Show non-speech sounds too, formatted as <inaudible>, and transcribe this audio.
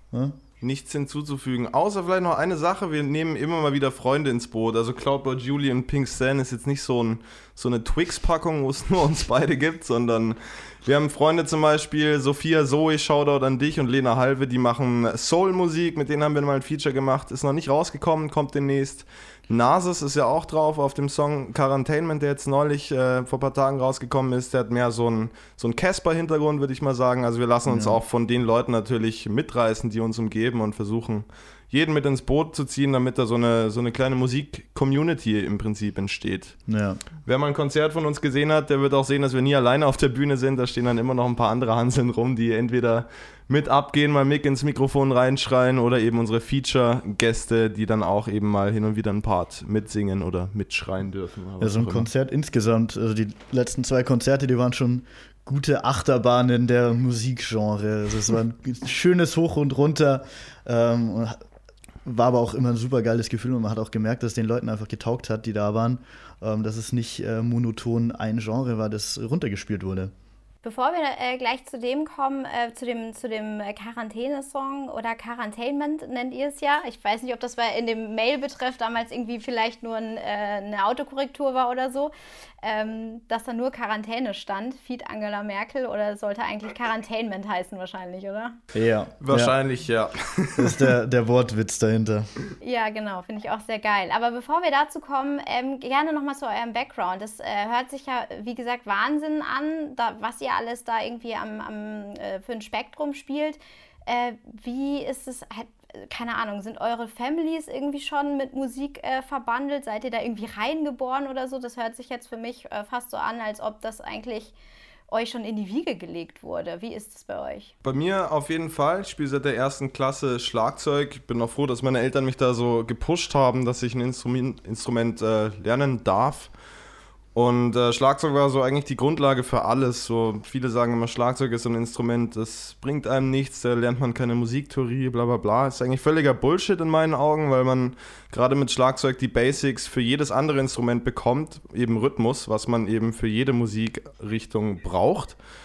ja? Nichts hinzuzufügen. Außer vielleicht noch eine Sache, wir nehmen immer mal wieder Freunde ins Boot. Also Cloudboy Julie und Pink Stan ist jetzt nicht so, ein, so eine Twix-Packung, wo es <laughs> nur uns beide gibt, sondern wir haben Freunde zum Beispiel, Sophia Zoe, Shoutout an dich und Lena Halve, die machen Soul-Musik, mit denen haben wir mal ein Feature gemacht, ist noch nicht rausgekommen, kommt demnächst. Nasus ist ja auch drauf auf dem Song Quarantainment, der jetzt neulich äh, vor ein paar Tagen rausgekommen ist. Der hat mehr so einen so Casper-Hintergrund, würde ich mal sagen. Also wir lassen uns ja. auch von den Leuten natürlich mitreißen, die uns umgeben und versuchen, jeden mit ins Boot zu ziehen, damit da so eine, so eine kleine Musik-Community im Prinzip entsteht. Ja. Wer mal ein Konzert von uns gesehen hat, der wird auch sehen, dass wir nie alleine auf der Bühne sind. Da stehen dann immer noch ein paar andere Hanseln rum, die entweder mit abgehen, mal Mick ins Mikrofon reinschreien oder eben unsere Feature-Gäste, die dann auch eben mal hin und wieder ein Part mitsingen oder mitschreien dürfen. Ja, so ein Konzert insgesamt, also die letzten zwei Konzerte, die waren schon gute Achterbahnen der Musikgenre. Also es war ein schönes Hoch und runter. Ähm, war aber auch immer ein super geiles Gefühl und man hat auch gemerkt, dass es den Leuten einfach getaugt hat, die da waren, ähm, dass es nicht äh, monoton ein Genre war, das runtergespielt wurde. Bevor wir äh, gleich zu dem kommen, äh, zu dem, zu dem Quarantäne-Song oder Quarantainment nennt ihr es ja. Ich weiß nicht, ob das bei in dem Mail-Betreff damals irgendwie vielleicht nur ein, äh, eine Autokorrektur war oder so, ähm, dass da nur Quarantäne stand, Feed Angela Merkel oder sollte eigentlich Quarantainment heißen wahrscheinlich, oder? Ja. Wahrscheinlich, ja. ja. Das ist der, der Wortwitz dahinter. Ja, genau, finde ich auch sehr geil. Aber bevor wir dazu kommen, ähm, gerne nochmal zu eurem Background. Das äh, hört sich ja, wie gesagt, Wahnsinn an, da, was ihr alles da irgendwie am, am äh, für ein Spektrum spielt. Äh, wie ist es, keine Ahnung, sind eure Families irgendwie schon mit Musik äh, verbandelt? Seid ihr da irgendwie reingeboren oder so? Das hört sich jetzt für mich äh, fast so an, als ob das eigentlich euch schon in die Wiege gelegt wurde. Wie ist es bei euch? Bei mir auf jeden Fall. Ich spiele seit der ersten Klasse Schlagzeug. Bin auch froh, dass meine Eltern mich da so gepusht haben, dass ich ein Instrument, Instrument äh, lernen darf. Und äh, Schlagzeug war so eigentlich die Grundlage für alles. So viele sagen immer, Schlagzeug ist so ein Instrument, das bringt einem nichts, da lernt man keine Musiktheorie, bla bla bla. Ist eigentlich völliger Bullshit in meinen Augen, weil man gerade mit Schlagzeug die Basics für jedes andere Instrument bekommt, eben Rhythmus, was man eben für jede Musikrichtung braucht.